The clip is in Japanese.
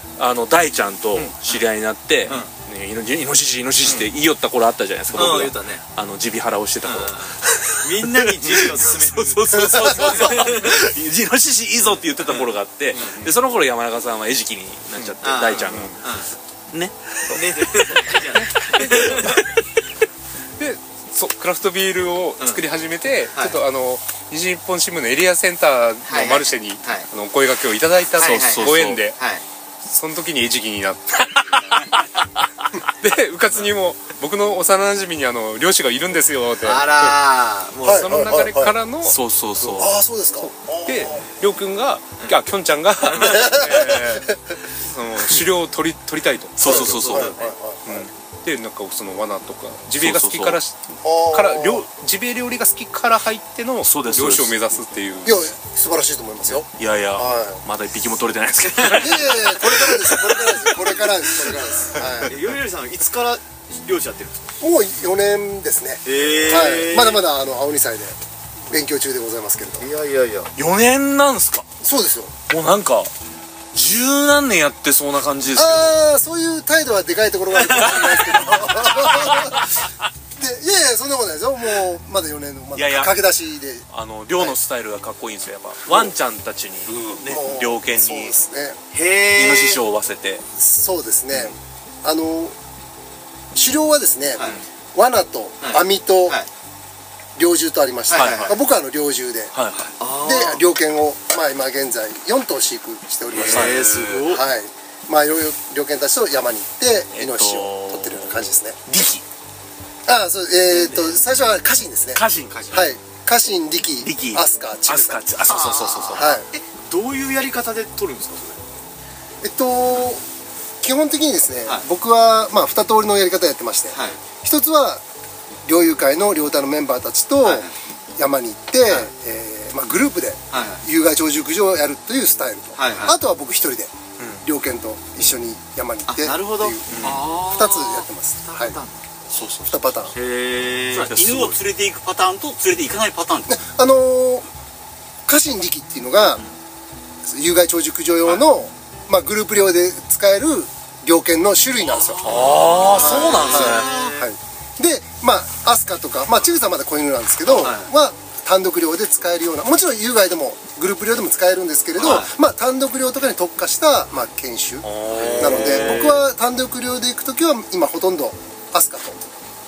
あの大ちゃんと知り合いになって「ねイノイノシシイノシシ」って言いよった頃あったじゃないですかうん僕言うがたねあの地ビハラをしてた頃みんなに自由を進めるそうそうそうそうそうイノシシいいぞって言ってた頃があって、でその頃山中さんは餌食になっちゃって、うん大ちゃんが、ねねじゃないでそうクラフトビールを作り始めて、はいちょっとあの西日本新聞のエリアセンターのマルシェに、はいあのお声掛けをいただいたと、はいはいそうそうご縁ではいその時に餌食になったでうかつにも僕の幼馴染にあの漁師がいるんですよってあらーもうはいその流れからの、そうそうそうああそうですかでりょうくんが、あきょんちゃんが、 えーその狩猟を取り取りたいとそうそうそうそう、はいはいはいでなんかその罠とかジビエが好きからしあーから料ジビエ料理が好きから入っての漁師そをうです目指すっていういや素晴らしいと思 いますよいやいや、はまだ一匹も取れてないですけどいやいやいやこれからですこれからですこれからですこれからですはえよりよりさんいつから漁師やってるんですかいもう4年ですねはいまだまだあの青二歳で勉強中でございますけれどいやいやいや4年なんすかそうですよもうなんか十何年やってそうな感じですけああそういう態度はでかいところがあるかもしれないですけどでいやいやそんなことないですよもうまだ4年のまいやいやだ駆け出しでどあの漁のスタイルがかっこいいんですよやっぱワンちゃんたちに、ねもう猟犬にそうですねへえイノシシを追わせて、そうですね、あの狩猟はですね、罠と網とはい猟銃とありまして、はいはいはいまあ僕はあの猟銃で、はいはいで猟犬を、まあ、今現在4頭飼育しておりまして、へーすごいはいまあ、猟猟犬たちと山に行っえっとてイノシシを取ってるような感じですね、リキああそうえー、っと最初は家臣ですね家臣家臣はい家臣力リキアスカチアルスさカんチあそうそうそうそうそうはいえどういうやり方で取るんですかそれえっと基本的にですね、はい僕はまあ二通りのやり方やってまして、はい一つは猟友会の猟隊のメンバーたちとはい山に行って、えーまあ、グループではい有害鳥獣駆除をやるというスタイルと、はいはいあとは僕一人で猟犬と一緒に山に行ってあなるほどっていうあ二つやってますはいそうそう二パターンへえそう犬を連れていくパターンと連れていかないパターンってねあのー家臣力っていうのが、有害鳥獣駆除用の、まあ、グループ猟で使える猟犬の種類なんですよああそうなんですねはい、でまあアスカとか、まあ、チグさんはまだ子犬なんですけど、は単独猟で使えるようなもちろん有害でもグループ猟でも使えるんですけれど、まあ、単独猟とかに特化した、まあ、犬種なので僕は単独猟で行く時は今ほとんどアスカと